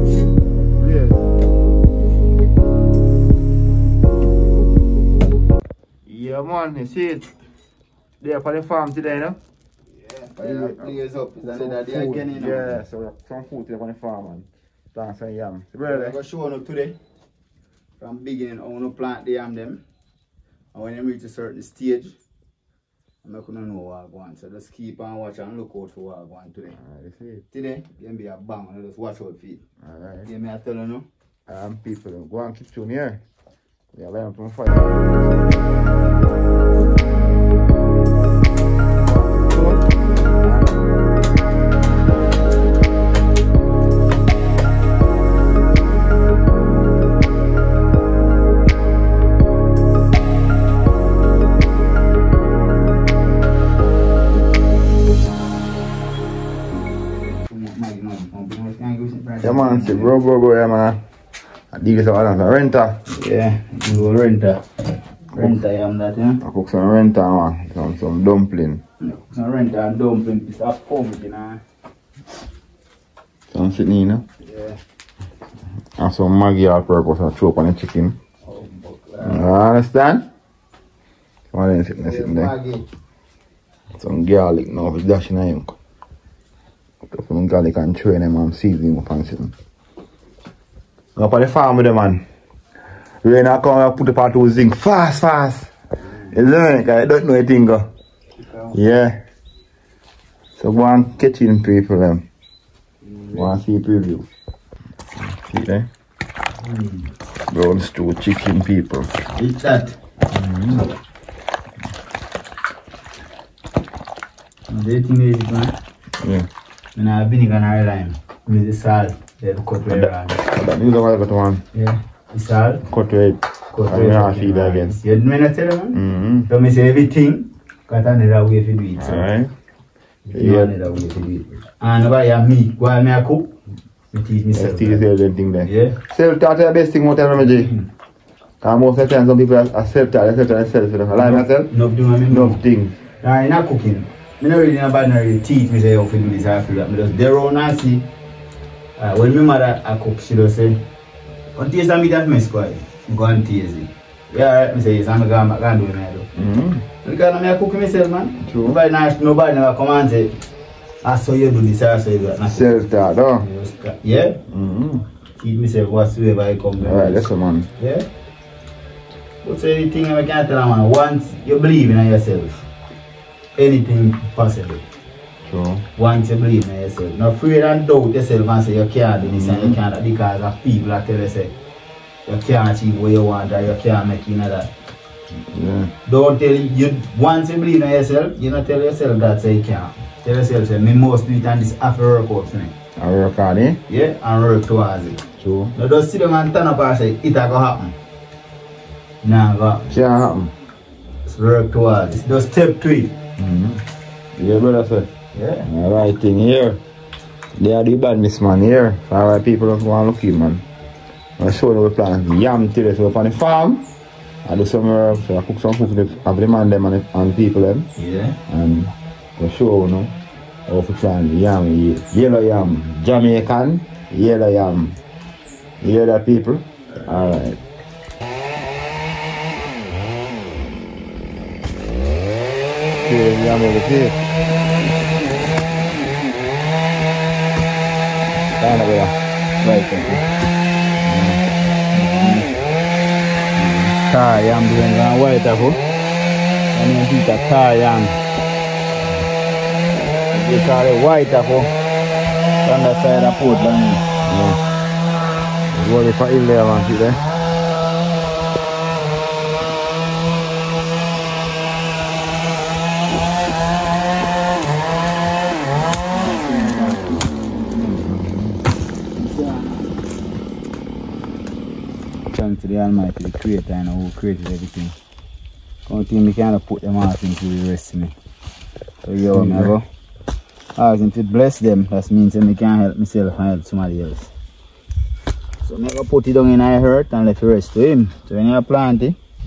man, you see it. There for the farm today, no? Yeah, fire blaze up. It's Some another day food, again, you know. Yeah, so some food today for the farm, man. Plant some yam. So, I'm going to show you today. From beginning, I want to plant the yam them. And when they reach a certain stage, I'm not going to know what I want. So just keep on watching and look out for what I want today. Alright, you see it. Today, gonna be a bang. and just watch out for it. Alright. Give me a tell you no. Um, people, go and keep tune here. Galera, vamos fazer. Yeah man, it's a bro, bro, bro, yeah man. I dig it out of the renter. Yeah, you go renter. Renter yam that, yeah. I cook some renter, man. Some, some dumpling. Some renter and dumpling piece of pork, you know. Some sitting, you know. Yeah. And some Maggi all purpose and chop on the chicken. Oh, buck, You understand? Some of them sitting there, sitting there. Maggi. Some garlic now, it's dashing in him. Put some garlic and train them and seasoning up and sitting. Go up on the farm with them, man. Rain a come and put the part to zinc fast, fast. You know, because I don't know anything. Go. Yeah. So go and catch in people, them. Go and see preview. See eh? hmm. there? Brown stew chicken people. Eat that. And the thing is, man, Yeah. when I have vinegar and lime, with the salt, they cut very that, But these are what I got one. Yeah. It's all. Cut weight. Cut weight. I'm feed that again. You know what I tell man? Mm-hmm. So I say everything, got another way to do it. So. Alright. Yeah. Another way to do it. And why I me, while me mm-hmm. I cook, e me teach myself. Teach yourself the thing there. Yeah. Self-taught is the best thing, what I remember, Jay. Mm-hmm. Kan most of the time, some people are self-taught, they're self-taught, they're self-taught. Like myself? Nope, do you know what I mean? Nope thing. Nah, in a cooking, me not really, not bad, not really teach myself how to do this, I feel that. Me just there on and see. Uh, when my mother I cook, she just say, "What taste meat that mess boy?" Go and taste it. Yeah, right. Me say yes, I'm gonna go and do it. Do. Mm-hmm. Because I cook myself, man. True. Nobody, not, nobody never come and say, "I saw you do this, I saw you do that." Me just ca- Yeah. Mm-hmm. Teach myself whatsoever I come. Alright, listen, man. Yeah. But so anything I can tell a man, once you believe in yourself, anything possible. True. Once you believe in yourself. Not afraid and doubt yourself and say you can't do this and you can't because of people that tell you say you can't achieve what you want or you can't make you know that. Yeah. Don't tell you once you believe in yourself, you don't tell yourself that say you can't. Tell yourself say me must do it and this to work out for me. I work hard, eh? Yeah, and work towards it. True. Now just sit down and turn up and say it a go happen. Nah go. Can't happen. Just work towards it. Just step to it. Mm-hmm. Yeah, brother, sir. Yeah. Alright thing here. They are the badness man here. Alright people don't want to look in man. I show them we plant yam today so on the farm. I do some work, so I cook some food for the, the man them and the, and the people them. Yeah. And I show you know how to plant yam, ye- yellow yam, Jamaican, yellow yam. You hear that people? Alright. Okay, yam over here. Täällä vielä vaikeampi. Tää jämpi, on vaita hu. Ja niin siitä tää jämpi. Ja saada vaita hu. Tänne saada puut lämmin. Vuoli pa illeä vaan silleen. To the Almighty, the Creator, and who created everything. Come think me kind of put them out into the rest of me. So yo, I go. Ask him to bless them. That means that me can't help myself and help somebody else. So go put it down in my hurt and let the rest to him. So when you plant it,